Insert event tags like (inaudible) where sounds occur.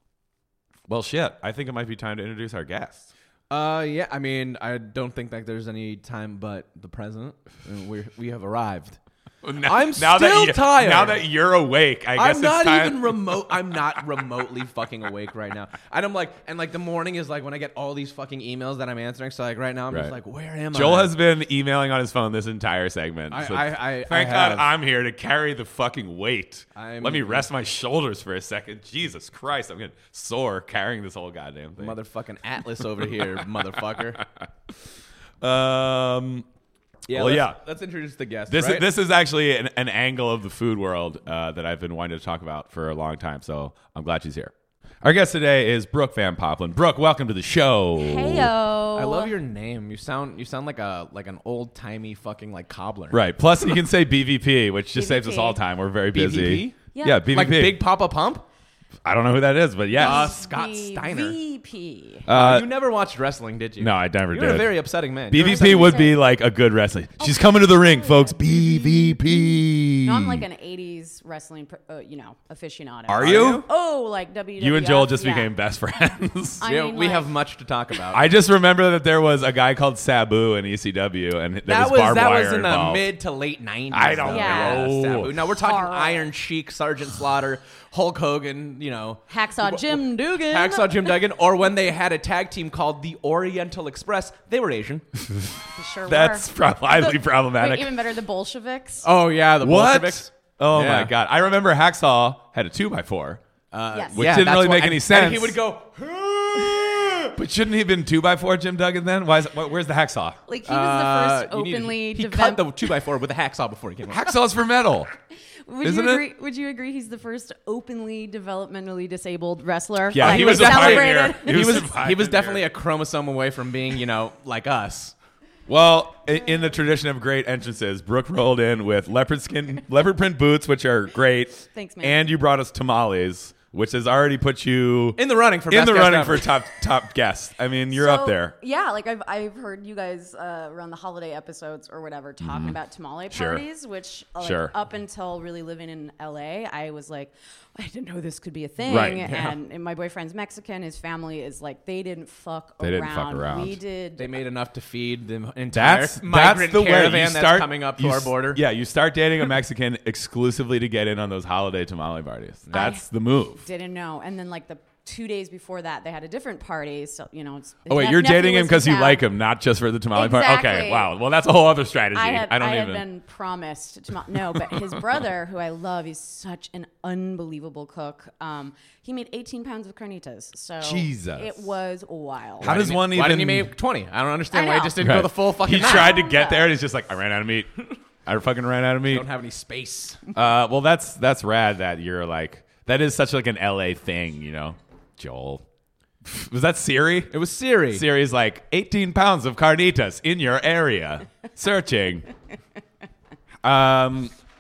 well shit i think it might be time to introduce our guest Uh, yeah. I mean, I don't think that there's any time but the present. We we have arrived. Now, I'm now still that you- tired. Now that you're awake, I guess I'm it's not time. even remote. I'm not remotely fucking awake right now. And I'm like, and like the morning is like when I get all these fucking emails that I'm answering. So like right now, I'm just Right. like, where am I? Joel has been emailing on his phone this entire segment. I- so I- I- thank I God have. I'm here to carry the fucking weight. I'm- Let me rest my shoulders for a second. Jesus Christ, I'm gonna soar carrying this whole goddamn thing. motherfucking Atlas over (laughs) here, motherfucker. um, Yeah, Well, let's, yeah. Let's introduce the guest. this right? is, this is actually an, an angle of the food world uh, that I've been wanting to talk about for a long time. So I'm glad she's here. Our guest today is Brooke Van Poplin. Brooke, welcome to the show. Heyo. I love your name. You sound you sound like a like an old timey fucking like cobbler. Right. Plus, you can (laughs) say BVP, which just saves us BVP. all time. We're very busy. BVP? Yeah. BVP. Like Big Papa Pump. I don't know who that is, but yes. Uh, Scott Steiner. VP. Uh, Oh, you never watched wrestling, did you? no, I never You're did. a very upsetting man. You're BVP upset. would be like a good wrestling. Oh, She's coming to the ring, folks. BVP. No, I'm like an 80s wrestling, per- uh, you know, aficionado. Hmm. Are you? you? Oh, like WWE. You and Joel just became best friends. I Yeah, mean, we like- have much to talk (laughs) about. I just remember that there was a guy called Sabu in ECW, and there was that was, barbed that wire was in involved. the mid to late nineties. I don't know. Sabu. No, we're talking Horrible. Iron Sheik, Sergeant Slaughter, Hulk Hogan. You know, oh, Hacksaw Jim Dugan. Hacksaw (laughs) Jim Duggan, or when they had a tag team called the Oriental Express. They were (laughs) Asian. Sure That's (laughs) were. prob- highly The- problematic. Wait, even better, the Bolsheviks. Oh yeah, the what? Oh Yeah. my god! I remember Hacksaw had a two by four, yes. which didn't that's really why- make and- any sense. And he would go. but shouldn't he have been two by four, Jim Duggan? Then why? Is, wh- where's the hacksaw? like he was the first Uh, you need to- openly. he cut developed. the two by four with a hacksaw before he came. out. Hacksaw's for metal. would isn't you it? agree? Would you agree? He's the first openly developmentally disabled wrestler. Yeah, Like, he was a celebrated. pioneer. He was survived he was in definitely here. a chromosome away from being you know like us. Well, i- in the tradition of great entrances, Brooke rolled in with leopard skin, leopard print boots, which are great. Thanks, man. And you brought us tamales, which has already put you In the running for in best the guest running ever. for top top guest. I mean, you're So, up there. Yeah, like I've, I've heard you guys uh, around the holiday episodes or whatever talking about tamale Mm-hmm. Sure. parties, which like, Sure. up until really living in LA, I was like, I didn't know this could be a thing. Right, yeah. and, and my boyfriend's Mexican, his family is like, they didn't fuck They around. didn't fuck around. We did. They made enough to feed the entire That's migrant that's the caravan way you start that's coming up to you our s- border. Yeah, you start dating a Mexican exclusively to get in on those holiday tamale parties. That's the move. didn't know. And then like the two days before that, they had a different party. So, you know, it's. Oh wait, his you're nephew dating him was because you with them. like him, not just for the tamale part. Okay, Exactly. wow. Well, that's a whole other strategy. I had, I don't had even. been promised to not- no, but (laughs) his brother, who I love, he's such an unbelievable cook. Um, he made 18 pounds of carnitas, so Jesus. it was wild. How does one Why even? didn't he make twenty? I don't understand I why he know. just didn't Right. go the full fucking. He nine. tried to get there, and he's just like, I ran out of (laughs) meat. I fucking ran out of meat. Don't have any space. Uh, well, that's that's rad that you're like that is such like an LA thing, you know. Joel, was that Siri? It was Siri. Siri's like 18 pounds (laughs) of carnitas in your area. Searching. Um,